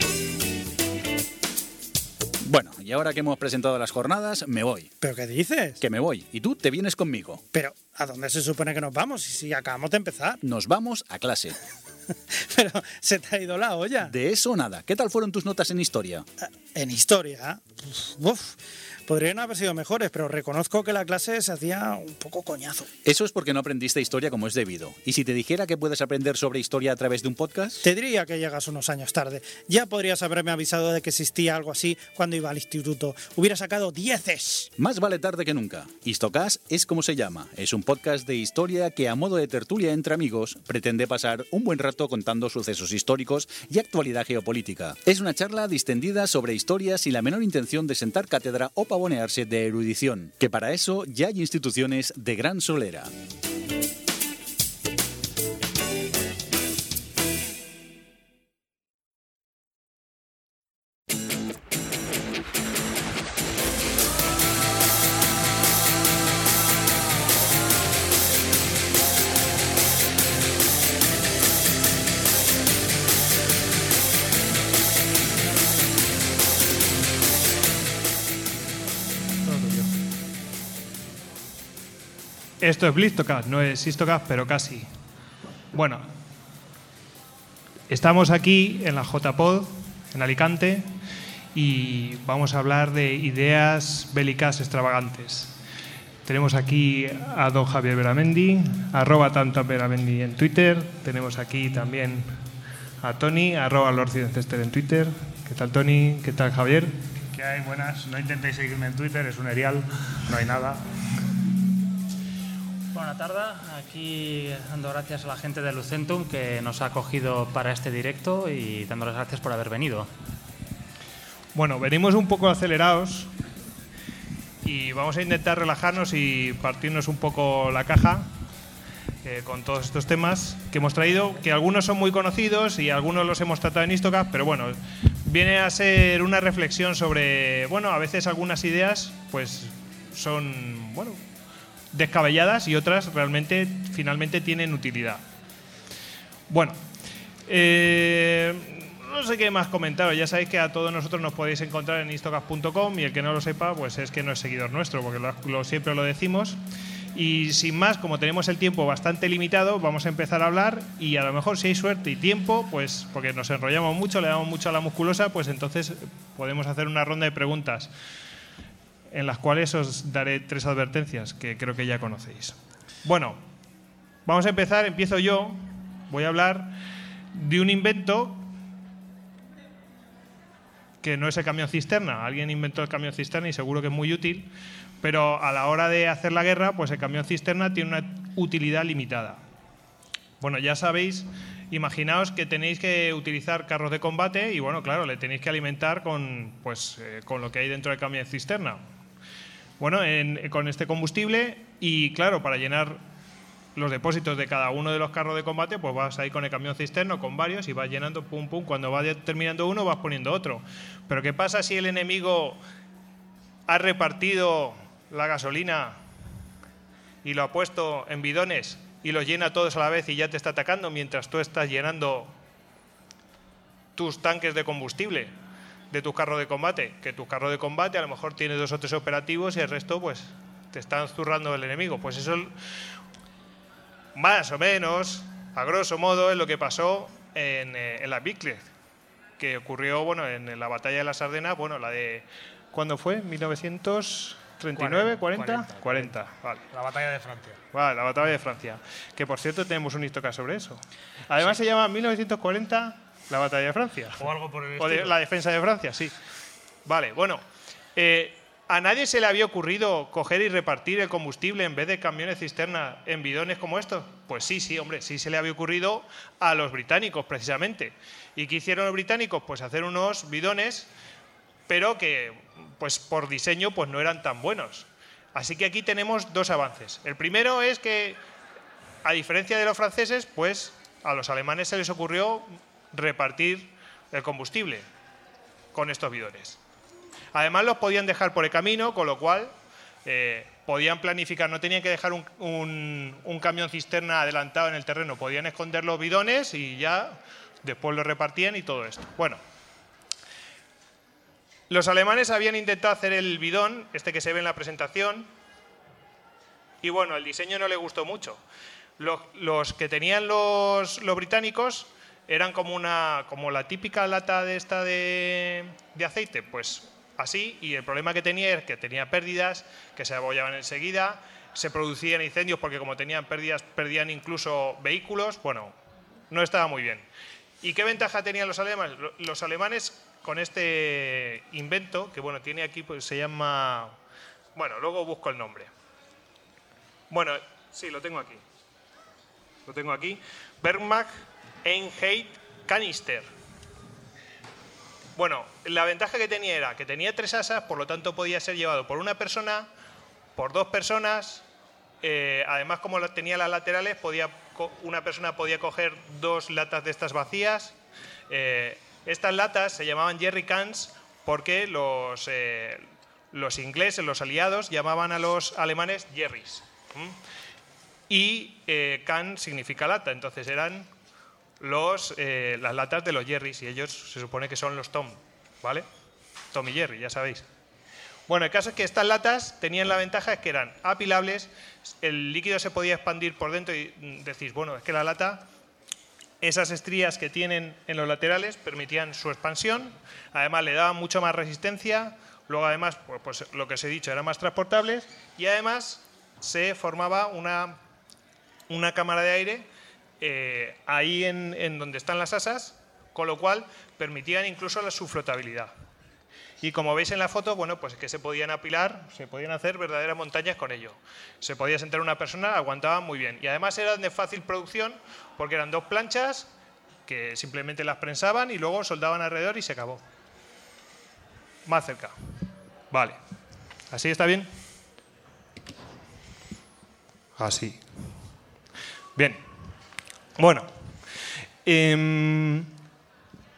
Bueno, y ahora que hemos presentado las jornadas, me voy. ¿Pero qué dices? Que me voy. Y tú te vienes conmigo. Pero, ¿a dónde se supone que nos vamos? Si si acabamos de empezar. Nos vamos a clase. Pero se te ha ido la olla. De eso nada. ¿Qué tal fueron tus notas en historia? En historia, uf, podrían haber sido mejores, pero reconozco que la clase se hacía un poco coñazo. Eso es porque no aprendiste historia como es debido. ¿Y si te dijera que puedes aprender sobre historia a través de un podcast? Te diría que llegas unos años tarde. Ya podrías haberme avisado de que existía algo así cuando iba al instituto. Hubiera sacado dieces. Más vale tarde que nunca. Histocast es como se llama. Es un podcast de historia que a modo de tertulia entre amigos pretende pasar un buen rato contando sucesos históricos y actualidad geopolítica. Es una charla distendida sobre historia sin la menor intención de sentar cátedra o pavonearse de erudición, que para eso ya hay instituciones de gran solera. Esto es Blistocast, no es Histocast, pero casi. Bueno, estamos aquí en la JPod, en Alicante, y vamos a hablar de ideas bélicas extravagantes. Tenemos aquí a don Javier Veramendi, arroba tanto Veramendi en Twitter. Tenemos aquí también a Tony, arroba Lord en Twitter. ¿Qué tal Tony? ¿Qué tal Javier? ¿Qué hay? Buenas. No intentéis seguirme en Twitter, es un erial, no hay nada. Buenas tardes, aquí dando gracias a la gente de Lucentum que nos ha acogido para este directo y dándoles gracias por haber venido. Bueno, venimos un poco acelerados y vamos a intentar relajarnos y partirnos un poco la caja eh, con todos estos temas que hemos traído, que algunos son muy conocidos y algunos los hemos tratado en Istocast, pero bueno, viene a ser una reflexión sobre, bueno, a veces algunas ideas pues son, bueno, descabelladas y otras realmente finalmente tienen utilidad. Bueno, eh, no sé qué más comentaros. Ya sabéis que a todos nosotros nos podéis encontrar en istocast.com y el que no lo sepa, pues es que no es seguidor nuestro, porque lo- lo- siempre lo decimos. Y sin más, como tenemos el tiempo bastante limitado, vamos a empezar a hablar y a lo mejor si hay suerte y tiempo, pues porque nos enrollamos mucho, le damos mucho a la musculosa, pues entonces podemos hacer una ronda de preguntas en las cuales os daré tres advertencias que creo que ya conocéis. Bueno, vamos a empezar, empiezo yo, voy a hablar de un invento que no es el camión cisterna. Alguien inventó el camión cisterna y seguro que es muy útil, pero a la hora de hacer la guerra, pues el camión cisterna tiene una utilidad limitada. Bueno, ya sabéis, imaginaos que tenéis que utilizar carros de combate y bueno, claro, le tenéis que alimentar con, pues, eh, con lo que hay dentro del camión cisterna. Bueno, en- con este combustible y claro, para llenar los depósitos de cada uno de los carros de combate, pues vas ahí con el camión cisterno, con varios, y vas llenando pum pum. Cuando va terminando uno, vas poniendo otro. Pero ¿qué pasa si el enemigo ha repartido la gasolina y lo ha puesto en bidones y los llena todos a la vez y ya te está atacando mientras tú estás llenando tus tanques de combustible? De tus carros de combate? Que tus carros de combate a lo mejor tiene dos o tres operativos y el resto pues te están zurrando el enemigo. Pues eso más o menos, a grosso modo, es lo que pasó en, eh, en la Bicler, que ocurrió bueno, en la batalla de las Ardenas, bueno, la de... ¿Cuándo fue? ¿1939? 40? 40, vale. La batalla de Francia. Vale, la batalla de Francia. Que por cierto tenemos un histocast sobre eso. Además se llama 1940 la batalla de Francia. O algo por el O de- la defensa de Francia, sí. Vale, bueno. eh, ¿A nadie se le había ocurrido coger y repartir el combustible en vez de camiones cisterna en bidones como estos? Pues sí, sí, hombre, sí se le había ocurrido a los británicos, precisamente. ¿Y qué hicieron los británicos? Pues hacer unos bidones, pero que, pues por diseño, pues no eran tan buenos. Así que aquí tenemos dos avances. El primero es que, a diferencia de los franceses, pues a los alemanes se les ocurrió repartir el combustible con estos bidones. Además los podían dejar por el camino, con lo cual eh, podían planificar, no tenían que dejar un, camión cisterna adelantado en el terreno, podían esconder los bidones y ya después los repartían y todo esto. Bueno, los alemanes habían intentado hacer el bidón, este que se ve en la presentación, y bueno, el diseño no le gustó mucho. Los, que tenían los británicos eran como, una, como la típica lata de esta de, de aceite, pues así, y el problema que tenía es que tenía pérdidas, que se abollaban enseguida, se producían incendios porque como tenían pérdidas, perdían incluso vehículos, bueno, no estaba muy bien. ¿Y qué ventaja tenían los alemanes? Lo- Los alemanes con este invento, que bueno, tiene aquí, pues se llama, bueno, luego busco el nombre. Bueno, sí, lo tengo aquí. Lo tengo aquí. Wehrmacht Einheit Canister. Bueno, la ventaja que tenía era que tenía tres asas, por lo tanto podía ser llevado por una persona, por dos personas. eh, además, como tenía las laterales, una persona podía coger dos latas de estas vacías. Eh, estas latas se llamaban jerry cans porque los, eh, los ingleses, los aliados, llamaban a los alemanes jerrys. Y can significa lata, entonces eran los, eh, las latas de los Jerrys y ellos se supone que son los Tom, ¿vale? Tom y Jerry, ya sabéis. Bueno, el caso es que estas latas tenían la ventaja es que eran apilables, el líquido se podía expandir por dentro y decís, bueno, es que la lata, esas estrías que tienen en los laterales permitían su expansión, además le daban mucho más resistencia, luego además, pues, pues lo que os he dicho, eran más transportables y además se formaba una, una cámara de aire eh, ahí en, en donde están las asas, con lo cual permitían incluso la, su flotabilidad. Y como veis en la foto, bueno, pues que se podían apilar, se podían hacer verdaderas montañas con ello. Se podía sentar una persona, aguantaban muy bien. Y además eran de fácil producción porque eran dos planchas que simplemente las prensaban y luego soldaban alrededor y se acabó. Más cerca. Vale. ¿Así está bien? Así. Bien. Bueno. Em,